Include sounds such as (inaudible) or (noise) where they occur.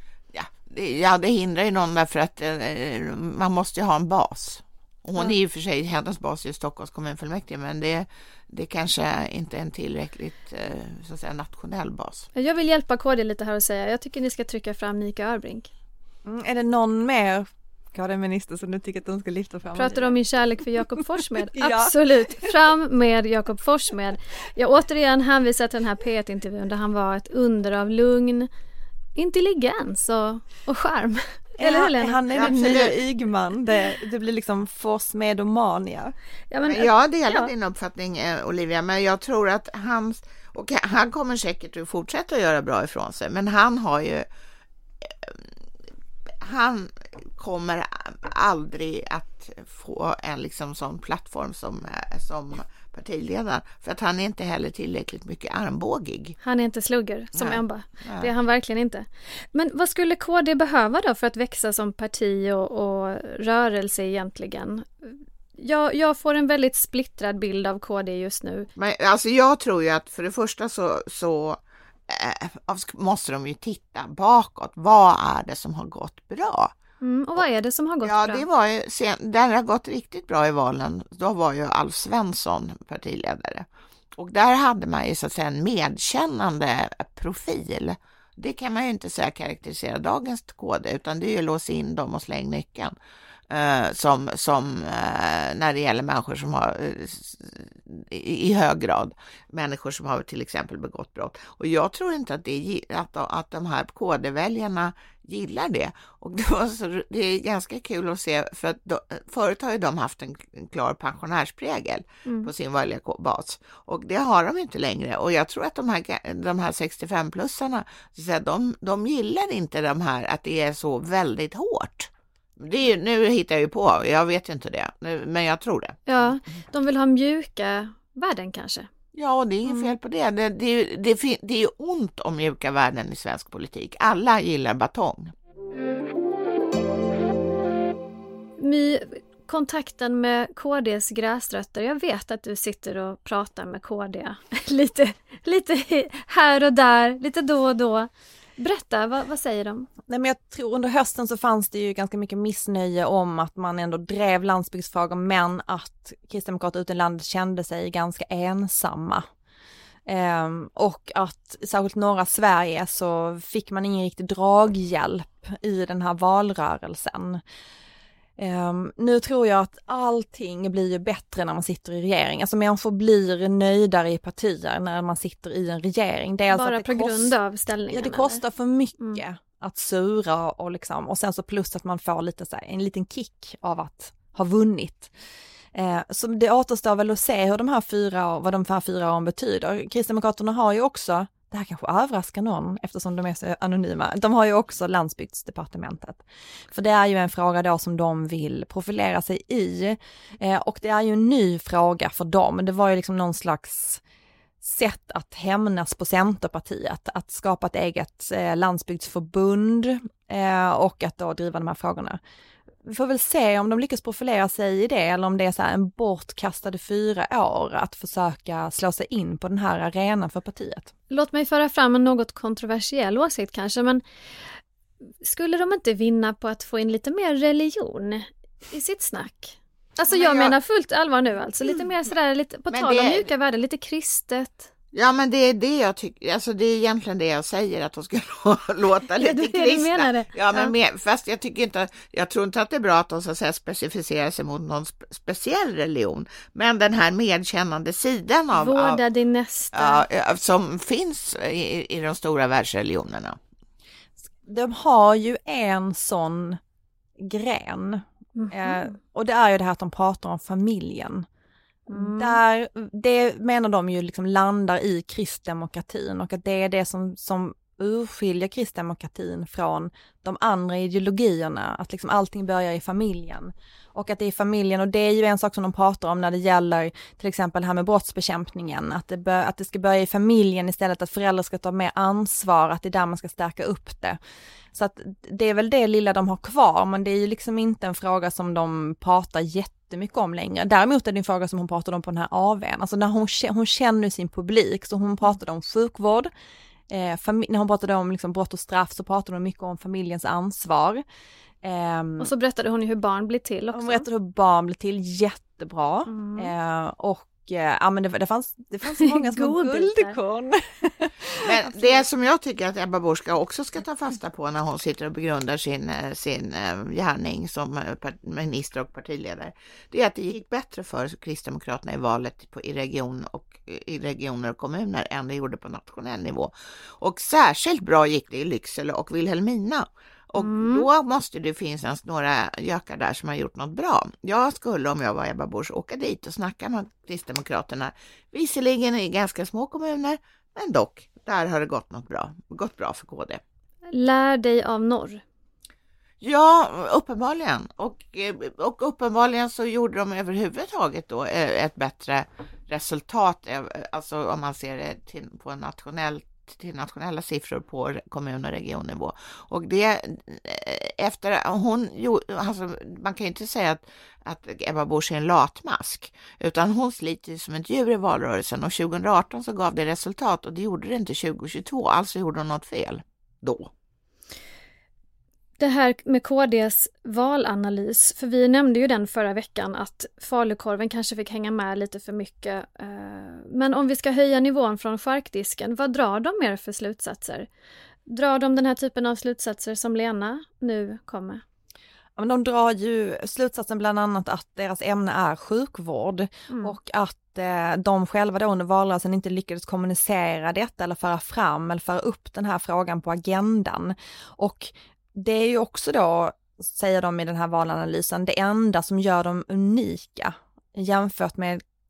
Ja, det, ja, det hindrar ju någon därför att eh, man måste ju ha en bas. hon ja. är ju för sig, hennes bas i Stockholms kommunfullmäktige, men det, det kanske inte är en tillräckligt eh, så att säga, nationell bas. Jag vill hjälpa KD lite här och säga, jag tycker ni ska trycka fram Mika Örbrink. Mm, är det någon mer KD-minister som du tycker att de ska lyfta fram? Pratar du om min kärlek för Jakob Forssmed? (laughs) ja. Absolut, fram med Jakob Forssmed. Jag återigen hänvisar till den här P1-intervjun där han var ett under av lugn, intelligens och, och charm. Eller hur hur Lena? Han är den Absolut. nya Ygman, det, det blir liksom forsmedomania. Ja, men, jag delar ja. din uppfattning eh, Olivia, men jag tror att han, och han kommer säkert att fortsätta att göra bra ifrån sig, men han har ju eh, han kommer aldrig att få en liksom sån plattform som, eh, som partiledare för att han är inte heller tillräckligt mycket armbågig. Han är inte slugger som Nej. Ebba. Det är han verkligen inte. Men vad skulle KD behöva då för att växa som parti och, och rörelse egentligen? Jag, jag får en väldigt splittrad bild av KD just nu. Men alltså jag tror ju att för det första så, så eh, måste de ju titta bakåt. Vad är det som har gått bra? Mm, och vad är det som har gått Ja, bra? det var ju sen, det har gått riktigt bra i valen. Då var ju Alf Svensson partiledare och där hade man ju så att säga en medkännande profil. Det kan man ju inte säga karaktärisera dagens KD, utan det är ju låsa in dem och släng nyckeln. Eh, som som eh, när det gäller människor som har eh, i, hög grad människor som har till exempel begått brott. Och jag tror inte att, det, att, att de här KD-väljarna gillar det. Och det, var så, det är ganska kul att se, för att de, förut har ju de haft en, klar pensionärsprägel Mm. på sin väljarbas och det har de inte längre. Och jag tror att de här, de här 65-plussarna, så att säga, de, de gillar inte de här att det är så väldigt hårt. Det är, ju- nu hittar jag ju på, jag vet inte det, men jag tror det. Ja, de vill ha mjuka värden kanske. Ja, det är inget Mm. fel på det. Det, det, är ju- det, fin- det är ju ont om mjuka värden i svensk politik. Alla gillar batong. My, kontakten med KDs gräsrötter. Jag vet att du sitter och pratar med KD (laughs) lite, lite här och där, lite då och då. Berätta, vad, vad säger de? Nej men jag tror under hösten så fanns det ju ganska mycket missnöje om att man ändå drev landsbygdsfrågor men att kristdemokrater ute i landet kände sig ganska ensamma. Um, och att särskilt norra Sverige så fick man ingen riktig draghjälp i den här valrörelsen. Ehm, nu tror jag att allting blir ju bättre när man sitter i regering. Alltså människor blir nöjdare i partier när man sitter i en regering. Dels Bara att det på kost- grund av ställningen? Ja det eller? kostar för mycket Mm. att sura och liksom och sen så plus att man får lite så här, en liten kick av att ha vunnit. Eh, så det återstår väl att se hur de här fyra, vad de här fyra åren betyder. Kristdemokraterna har ju också, det här kanske överraskar någon eftersom de är så anonyma, de har ju också landsbygdsdepartementet. För det är ju en fråga då som de vill profilera sig i. Eh, och det är ju en ny fråga för dem, det var ju liksom någon slags sätt att hämnas på Centerpartiet, att skapa ett eget eh, landsbygdsförbund eh, och att då driva de här frågorna. Vi får väl se om de lyckas profilera sig i det eller om det är så en bortkastade fyra år att försöka slå sig in på den här arenan för partiet. Låt mig föra fram en något kontroversiell åsikt kanske, men skulle de inte vinna på att få in lite mer religion i sitt snack? Alltså Men jag, jag- menar fullt allvar nu alltså, lite mer sådär, lite, på Men tal om det- mjuka värden, lite kristet. Ja, men det är det jag tycker, alltså det är egentligen det jag säger, att de ska (laughs) låta lite du kristna. menar det. Ja, men Ja. Mer, fast jag tycker inte, jag tror inte att det är bra att de så att säga specificerar sig mot någon spe, speciell religion, men den här medkännande sidan av, Vårda av din nästa. ja, ja, som finns i, i de stora världsreligionerna. De har ju en sån gren Mhm. eh, och det är ju det här att de pratar om familjen. Mm. Där, det menar de ju liksom landar i kristdemokratin och att det är det som, som urskiljer kristdemokratin från de andra ideologierna, att liksom allting börjar i familjen. Och att det är familjen, och det är ju en sak som de pratar om när det gäller till exempel det här med brottsbekämpningen, att det, bör, att det ska börja i familjen istället, att föräldrar ska ta mer ansvar, att det är där man ska stärka upp det. Så att det är väl det lilla de har kvar, men det är ju liksom inte en fråga som de pratar jätte jättemycket om längre. Däremot är det en fråga som hon pratade om på den här AWn, alltså när hon, hon känner sin publik, så hon pratade om sjukvård, eh, när hon pratade om liksom brott och straff så pratade hon mycket om familjens ansvar. Ehm, Och så berättade hon ju hur barn blir till också. hon berättade hur barn blir till jättebra. Mm. Eh, och eh, ja men det, det, fanns, det fanns många (laughs) små guldkorn. (laughs) Men det som jag tycker att Ebba Busch ska också ska ta fasta på när hon sitter och begrundar sin, eh, sin eh, gärning som eh, minister och partiledare, det är att det gick bättre för Kristdemokraterna i valet på, i region och i regioner och kommuner än det gjorde på nationell nivå. Och särskilt bra gick det i Lycksele och Vilhelmina. Och Mm. då måste det finnas några gökar där som har gjort något bra. Jag skulle om jag var Ebba Busch åka dit och snacka med Kristdemokraterna. Visserligen i ganska små kommuner, men dock, där har det gått något bra, gått bra för KD. Lär dig av norr. Ja, uppenbarligen. Och, eh, och uppenbarligen så gjorde de överhuvudtaget då eh, ett bättre resultat, eh, alltså om man ser det till, på en nationell till nationella siffror på kommun och regionnivå. Och det eh, efter hon gjorde, alltså man kan ju inte säga att, att Ebba Busch är en latmask, utan hon sliter som ett djur i valrörelsen och 2018 så gav det resultat och det gjorde det inte 2022, alltså gjorde hon något fel då. Det här med KDs valanalys, för vi nämnde ju den förra veckan att falukorven kanske fick hänga med lite för mycket. eh, Men om vi ska höja nivån från charkdisken, vad drar de mer för slutsatser? Drar de den här typen av slutsatser som Lena nu kommer? Ja, men de drar ju slutsatsen bland annat att deras ämne är sjukvård Mm. och att eh, de själva då under valrörelsen inte lyckades kommunicera detta eller föra fram eller föra upp den här frågan på agendan. Och det är ju också då, säger de i den här valanalysen, det enda som gör dem unika jämfört med